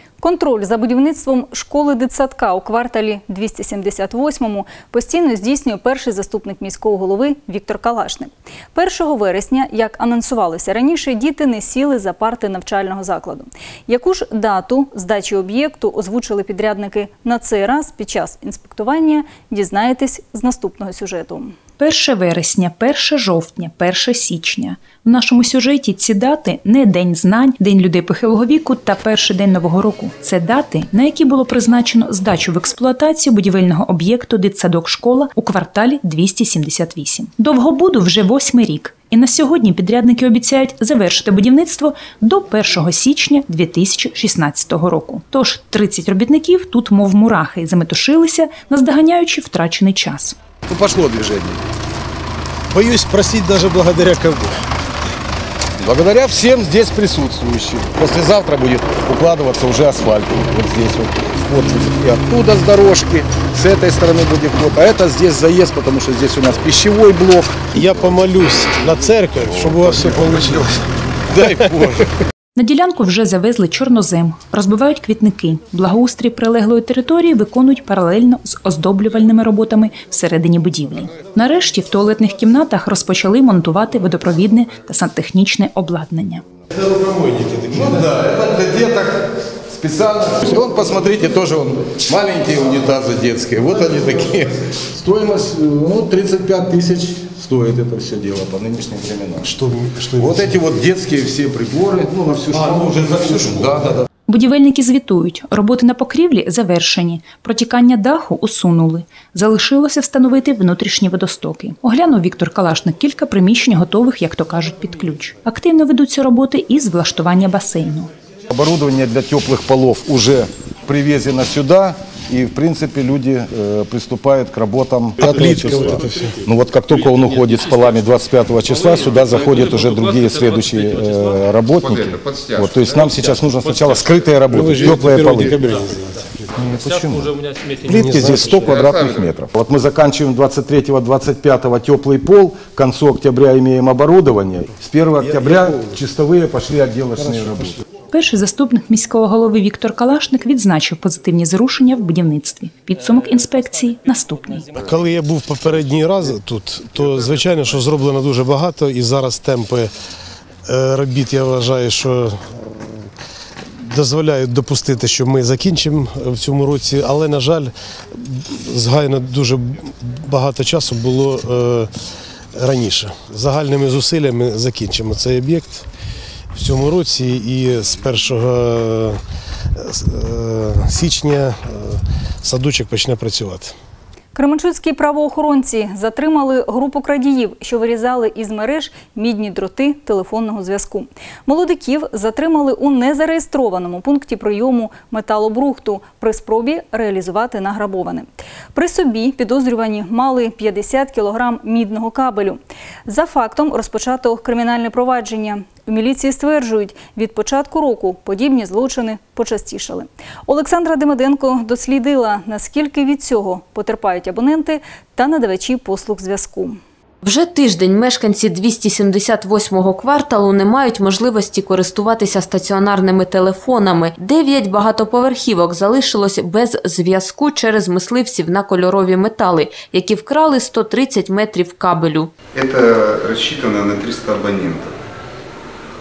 Контроль за будівництвом школи дитсадка у кварталі 278-му постійно здійснює перший заступник міського голови Віктор Калашник. 1 вересня, як анонсувалося раніше, діти не сіли за парти навчального закладу. Яку ж дату здачі об'єкту озвучили підрядники на цей раз під час інспектування, дізнаєтесь з наступного сюжету. 1 вересня, 1 жовтня, 1 січня. В нашому сюжеті ці дати не День знань, День людей похилого віку та перший день Нового року. Це дати, на які було призначено здачу в експлуатацію будівельного об'єкту дитсадок школа у кварталі 278. Довгобуду вже восьмий рік. І на сьогодні підрядники обіцяють завершити будівництво до 1 січня 2016 року. Тож 30 робітників тут, мов мурахи, заметушилися, наздоганяючи втрачений час. Ну, пошло движення. Боюсь спросить навіть благодаря кому. Благодаря всем здесь присутствующим. Послезавтра будет укладываться уже асфальт. Вот здесь вот вход. И оттуда с дорожки, с этой стороны будет вход. А это здесь заезд, потому что здесь у нас пищевой блок. Я помолюсь на церковь, чтобы у вас все получилось. Дай Боже. На ділянку вже завезли чорнозем, розбивають квітники. Благоустрій прилеглої території виконують паралельно з оздоблювальними роботами всередині будівлі. Нарешті в туалетних кімнатах розпочали монтувати водопровідне та сантехнічне обладнання. Ну так, це для діток специально. Он, посмотрите, тоже маленькі унітази унитазы детские. Вот они такие. Стоимость э, ну, 35 тысяч стоит это все дело по нынешним временам. Что, что вот эти вот детские все приборы, ну на всю школу. А, ну, уже за всю школу. Да, да, да. Будівельники звітують, роботи на покрівлі завершені, протікання даху усунули. Залишилося встановити внутрішні водостоки. Оглянув Віктор Калашник кілька приміщень, готових, як то кажуть, під ключ. Активно ведуться роботи із влаштування басейну. Оборудовання для теплих полов уже привезено сюда. И, в принципе, люди э, приступают к работам. Проплитка, числа. вот это всё. Ну вот как только он уходит с полами 25 числа, сюда заходят уже другие следующие э, работники. Вот, то есть нам сейчас нужно сначала скрытые Ну, работы, вы же теплые 1 полы. декабря не сделаете. Почему? Плитки здесь 100 квадратных метров. Вот мы заканчиваем 23-25 теплый пол, к концу октября имеем оборудование. С 1 октября чистовые пошли отделочные работы. Перший заступник міського голови Віктор Калашник відзначив позитивні зрушення в будівництві. Підсумок інспекції наступний. Коли я був попередній раз тут, то звичайно, що зроблено дуже багато, і зараз темпи е, робіт, я вважаю, що дозволяють допустити, що ми закінчимо в цьому році, але, на жаль, згайно дуже багато часу було е, раніше. Загальними зусиллями закінчимо цей об'єкт в цьому році і з 1 е, січня е, садочок почне працювати. Кременчуцькі правоохоронці затримали групу крадіїв, що вирізали із мереж мідні дроти телефонного зв'язку. Молодиків затримали у незареєстрованому пункті прийому металобрухту при спробі реалізувати награбоване. При собі підозрювані мали 50 кілограм мідного кабелю. За фактом розпочато кримінальне провадження. У міліції стверджують, від початку року подібні злочини почастішали. Олександра Демиденко дослідила, наскільки від цього потерпають абоненти та надавачі послуг зв'язку. Вже тиждень мешканці 278-го кварталу не мають можливості користуватися стаціонарними телефонами. Дев'ять багатоповерхівок залишилось без зв'язку через мисливців на кольорові метали, які вкрали 130 метрів кабелю. Это рассчитано на 300 абонентов.